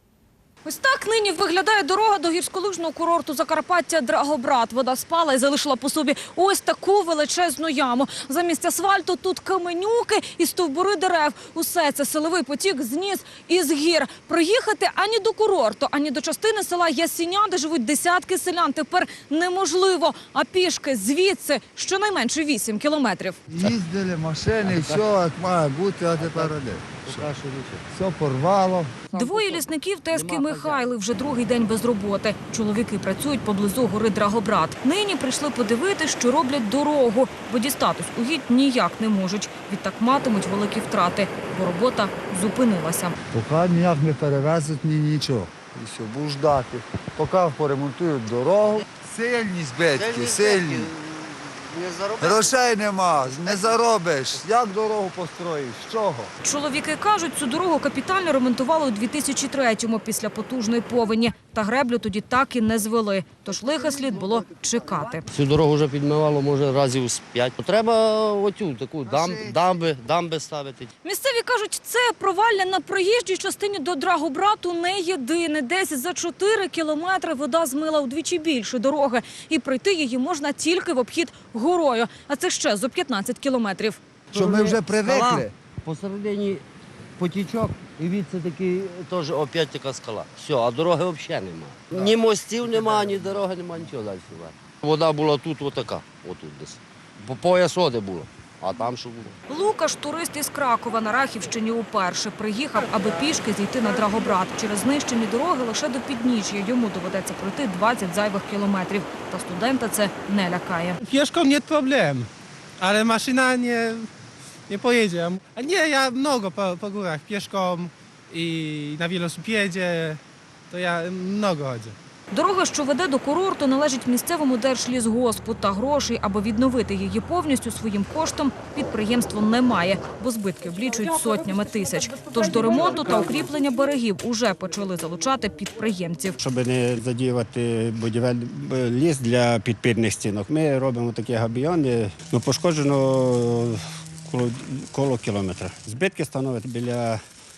Ось так нині виглядає дорога до гірськолижного курорту Закарпаття Драгобрат. Вода спала і залишила по собі ось таку величезну яму. Замість асфальту тут каменюки і стовбури дерев. Усе це силовий потік зніс із гір. Проїхати ані до курорту, ані до частини села Ясіня, де живуть десятки селян, тепер неможливо. А пішки звідси щонайменше 8 кілометрів. Їздили машини, все як має бути, а тепер де? Все порвало. Двоє лісників Тески Михайли вже другий день без роботи. Чоловіки працюють поблизу гори Драгобрат. Нині прийшли подивити, що роблять дорогу, бо дістатись угідь ніяк не можуть. Відтак матимуть великі втрати, бо робота зупинилася. Поки ніяк не перевезуть ні нічого. І все, буду ждати. Поки поремонтують дорогу. Сильні збитки, сильні. Грошей нема, не заробиш. Як дорогу построїш? З чого? Чоловіки кажуть, цю дорогу капітально ремонтували у 2003-му після потужної повені. Та греблю тоді так і не звели. Тож лиха слід було чекати. Цю дорогу вже підмивало, може, разів з п'ять. Треба оцю таку дам, дамби, дамби ставити. Місцеві кажуть, це провалля на проїжджій частині до Драгобрату не єдине. Десь за 4 кілометри вода змила вдвічі більше дороги. І пройти її можна тільки в обхід горою. А це ще зо 15 кілометрів. Що ми вже привикли. Посередині потічок, і від це такий теж опять така скала. Все, а дороги взагалі немає. Ні мостів немає, ні дороги немає, нічого далі. немає. Вода була тут, отака, отут десь. По пояс води було, а там що було? Лукаш, турист із Кракова на Рахівщині уперше приїхав, аби пішки зійти на Драгобрат. Через знищені дороги лише до підніжжя йому доведеться пройти 20 зайвих кілометрів. Та студента це не лякає. Pieszką nie problem, ale maszyna nie, nie pojedzie. A nie, ja mnogo po, po górach pieszką i na велосипеdzie, to ja mnogo chodzę. Дорога, що веде до курорту, належить місцевому держлісгоспу. Та грошей, аби відновити її повністю своїм коштом, підприємство не має, бо збитки облічують сотнями тисяч. Тож до ремонту та укріплення берегів уже почали залучати підприємців. Щоб не задіювати будівель ліс для підпірних стінок, ми робимо такі габіони. Ну, пошкоджено коло, коло кілометра. Збитки становить біля,